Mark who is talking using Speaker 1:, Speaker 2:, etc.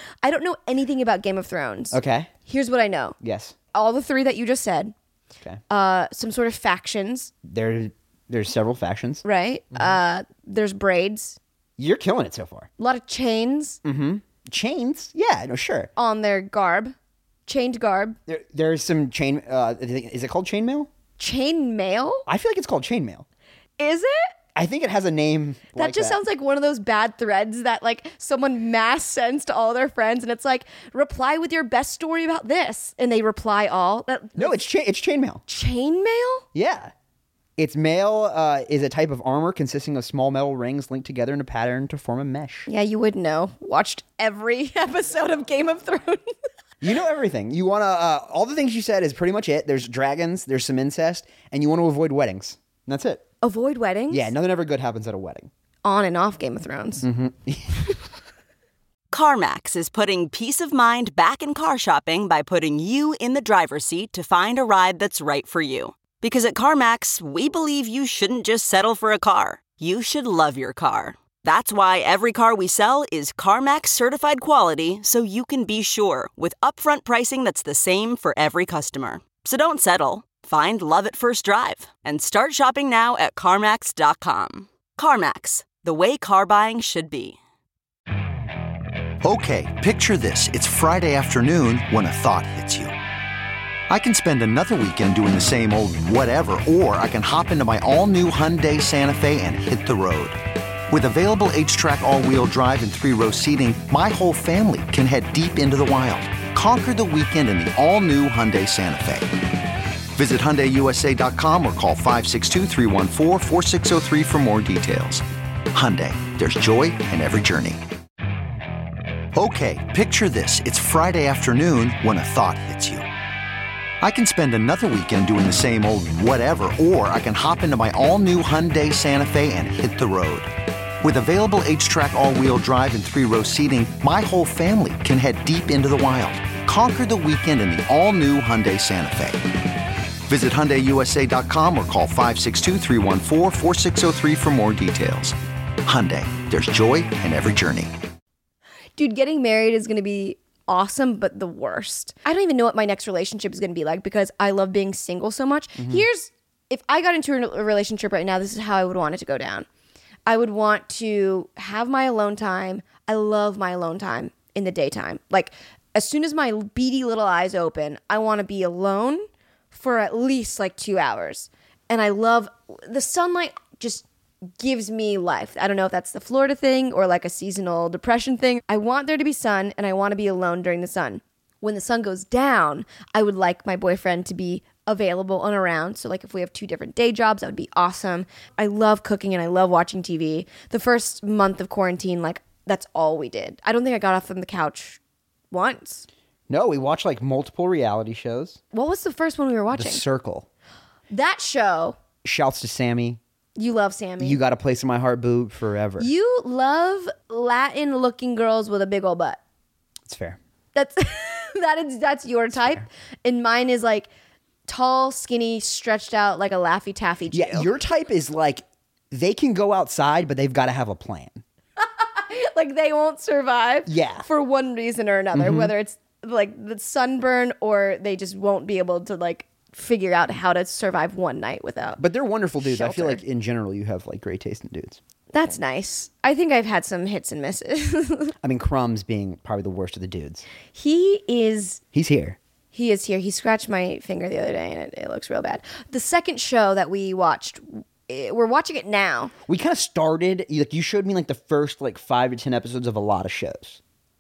Speaker 1: I don't know anything about Game of Thrones.
Speaker 2: Okay.
Speaker 1: Here's what I know:
Speaker 2: Yes.
Speaker 1: all the three that you just said,
Speaker 2: Okay.
Speaker 1: uh, some sort of factions,
Speaker 2: there, there's several factions.
Speaker 1: right?
Speaker 2: Mm-hmm.
Speaker 1: Uh, there's braids,
Speaker 2: You're killing it so far.
Speaker 1: a lot of chains
Speaker 2: Mm. Chains. Yeah. No. Sure.
Speaker 1: on their garb, chained garb,
Speaker 2: There, there's some chain. Uh, I think- is it called chainmail?
Speaker 1: chain mail.
Speaker 2: I feel like it's called chainmail.
Speaker 1: Is it?
Speaker 2: I think it has a name.
Speaker 1: That just sounds like one of those bad threads that like someone mass sends to all their friends, and it's like reply with your best story about this, and they reply all that
Speaker 2: no. It's cha- it's chainmail.
Speaker 1: chainmail.
Speaker 2: Yeah. Its mail uh, is a type of armor consisting of small metal rings linked together in a pattern to form a mesh.
Speaker 1: Yeah, you would know. Watched every episode of Game of Thrones.
Speaker 2: You know everything. You want to, uh, all the things you said is pretty much it. There's dragons, there's some incest, and you want to avoid weddings. And that's it.
Speaker 1: Avoid weddings.
Speaker 2: Yeah, nothing ever good happens at a wedding.
Speaker 1: On and off Game of Thrones.
Speaker 3: CarMax is putting peace of mind back in car shopping by putting you in the driver's seat to find a ride that's right for you. Because at CarMax, we believe you shouldn't just settle for a car, you should love your car. That's why every car we sell is CarMax certified quality so you can be sure with upfront pricing that's the same for every customer. So don't settle. Find love at first drive and start shopping now at CarMax.com. CarMax, the way car buying should be.
Speaker 4: Okay, picture this. It's Friday afternoon when a thought hits you. I can spend another weekend doing the same old whatever, or I can hop into my all new Hyundai Santa Fe and hit the road. With available H track, all wheel drive, and three row seating, my whole family can head deep into the wild. Conquer the weekend in the all new Hyundai Santa Fe. Visit HyundaiUSA.com or call 562-314-4603 for more details. Hyundai, there's joy in every journey. Okay, picture this. It's Friday afternoon when a thought hits you. I can spend another weekend doing the same old whatever, or I can hop into my all new Hyundai Santa Fe and hit the road. With available H track, all wheel drive, and three row seating, my whole family can head deep into the wild. Conquer the weekend in the all new Hyundai Santa Fe. Visit HyundaiUSA.com or call 562-314-4603 for more details. Hyundai, there's joy in every journey.
Speaker 1: Dude, getting married is going to be awesome, but the worst. I don't even know what my next relationship is going to be like because I love being single so much. Here's if I got into a relationship right now, this is how I would want it to go down. I would want to have my alone time. I love my alone time in the daytime. Like as soon as my beady little eyes open, I want to be alone for at least like 2 hours. And I love the sunlight just gives me life. I don't know if that's the Florida thing or like a seasonal depression thing. I want there to be sun and I want to be alone during the sun. When the sun goes down, I would like my boyfriend to be available and around. So like if we have two different day jobs, that would be awesome. I love cooking and I love watching TV. The first month of quarantine, like that's all we did. I don't think I got off from the couch once.
Speaker 2: No, we watch like multiple reality shows.
Speaker 1: What was the first one we were
Speaker 2: The
Speaker 1: watching?
Speaker 2: Circle.
Speaker 1: that show.
Speaker 2: Shouts to Sammy.
Speaker 1: You love Sammy.
Speaker 2: You got a place in my heart, boo, forever.
Speaker 1: you love Latin looking girls with a big old butt.
Speaker 2: it's fair.
Speaker 1: That's that is that's your type, and mine is like tall, skinny, stretched out like a laffy taffy. Jew.
Speaker 2: Yeah, your type is like they can go outside, but they've got to have a plan.
Speaker 1: like they won't survive.
Speaker 2: Yeah. Mm-hmm.
Speaker 1: for one reason or another, whether it's like the sunburn or they just won't be able to like figure out how to survive one night without.
Speaker 2: But they're wonderful dudes. I feel
Speaker 1: Shelter.
Speaker 2: like in general you have like great taste in dudes.
Speaker 1: That's nice. I think I've had some hits and misses.
Speaker 2: I mean, Crumbs being probably the worst of the dudes.
Speaker 1: he is
Speaker 2: He's here.
Speaker 1: He is here. He scratched my finger the other day, and it, it looks real bad. The second show that we watched, eh, we're watching it now.
Speaker 2: We kind of started you- like you showed me like the first like five to ten episodes of a lot of shows.